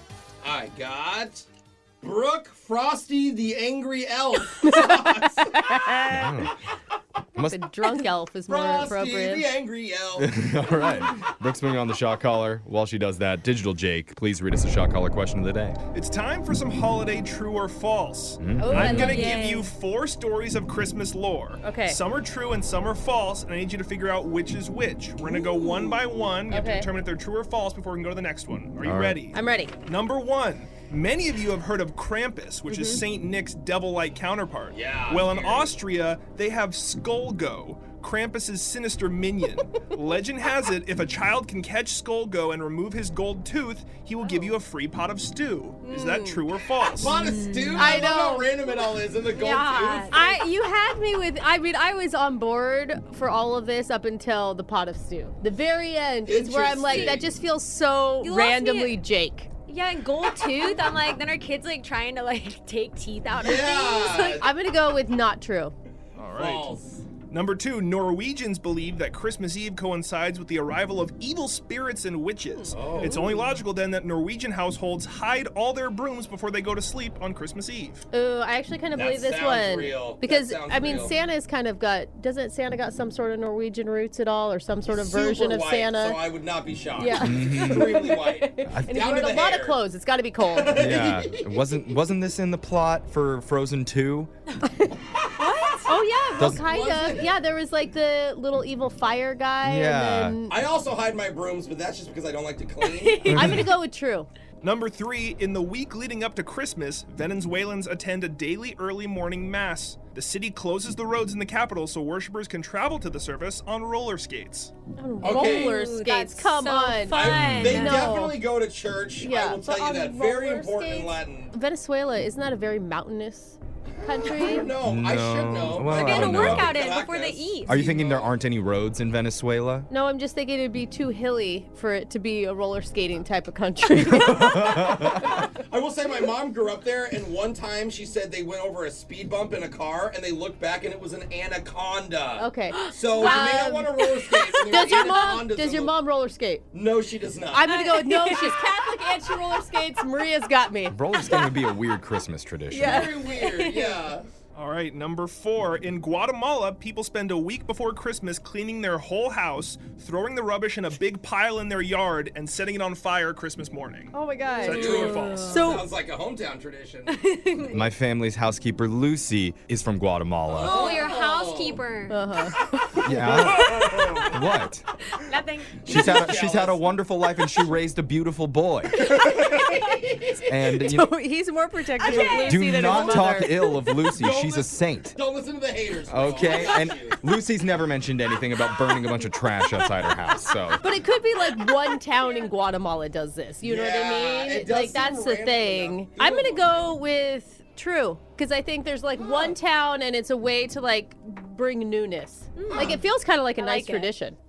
I got Brooke Frosty the Angry Elf. Sauce. Must- The drunk elf is more Frosty the appropriate. Angry Elf. All right. Brooks bring on the shot collar. While she does that, Digital Jake, please read us the shot collar question of the day. It's time for some holiday true or false. Oh, I I'm love gonna it. give you four stories of Christmas lore. Okay. Some are true and some are false, and I need you to figure out which is which. We're gonna go one by one. You have to Okay. determine if they're true or false before we can go to the next one. Are you right. ready? I'm ready. Number one. Many of you have heard of Krampus, which is Saint Nick's devil-like counterpart. Yeah, Well, in scary. Austria, they have Skolgo, Krampus's sinister minion. Legend has it, if a child can catch Skolgo and remove his gold tooth, he will give you a free pot of stew. Is that true or false? Honest, dude. I love how know. random it all is in the gold Yeah. tooth. I you had me with I mean I was on board for all of this up until the pot of stew. The very end is where I'm like that Interesting. just feels so You lost me randomly at- Jake. Yeah, and gold tooth. I'm like, then our kids like trying to like take teeth out of Yeah. things. Like, I'm gonna go with not true. All False. Number two, Norwegians believe that Christmas Eve coincides with the arrival of evil spirits and witches. It's only logical then that Norwegian households hide all their brooms before they go to sleep on Christmas Eve. Ooh, I actually kind of That believe this sounds one real. That because sounds I mean real. Santa's kind of got doesn't Santa got some sort of Norwegian roots at all or some sort of version Super of white, Santa? So I would not be shocked. Yeah. Mm-hmm. Extremely white. and he's wearing a lot of clothes. It's got to be cold. Yeah, wasn't wasn't this in the plot for Frozen Two? Oh yeah, well, Doesn't- kind Was of. it? Yeah, there was like the little evil fire guy. Yeah. And I also hide my brooms, but that's just because I don't like to clean. then I'm gonna go with true. Number three, in the week leading up to Christmas, Venezuelans attend a daily early morning mass. The city closes the roads in the capital so worshippers can travel to the service on roller skates. Okay. Roller Ooh, skates. that's Come so on. fun. I, they No. definitely go to church. Yeah, I will but tell you on that. Very roller important in skates? Latin. Venezuela is not a very mountainous I country. don't know. I should No. know. Well, I I Get a don't know. workout in before they eat. Are you thinking there aren't any roads in Venezuela? No, I'm just thinking it'd be too hilly for it to be a roller skating type of country. I will say my mom grew up there, and one time she said they went over a speed bump in a car, and they looked back, and it was an anaconda. okay. So you may not Um, want to roller skate. when Does you're your in mom anacondas does in your the- mom roller skate? No, she does not. I'm gonna go with no. She's Catholic and she roller skates. Maria's got me. Roller skating would be a weird Christmas tradition. Yeah. Very weird. Yeah. All right, number four. In Guatemala, people spend a week before Christmas cleaning their whole house, throwing the rubbish in a big pile in their yard, and setting it on fire Christmas morning. Oh my Is that god. true or false? So- sounds like a hometown tradition. My family's housekeeper, Lucy, is from Guatemala. Oh, your housekeeper. Uh-huh. Oh. Yeah. what? Nothing. She's had, a, she's had a wonderful life and she raised a beautiful boy. and you know, He's more protective of Lucy than do his not talk mother. ill of Lucy. Don't She's a listen- saint. Don't listen to the haters. Paul. Okay, I and got you. Lucy's never mentioned anything about burning a bunch of trash outside her house. So But it could be like one town in Guatemala does this. You know Yeah, what I mean? it does like seem that's the random thing. enough. I'm gonna go with true because I think there's like Oh. one town and it's a way to like bring newness. Hmm. Like it feels kind of like a I nice like it. tradition.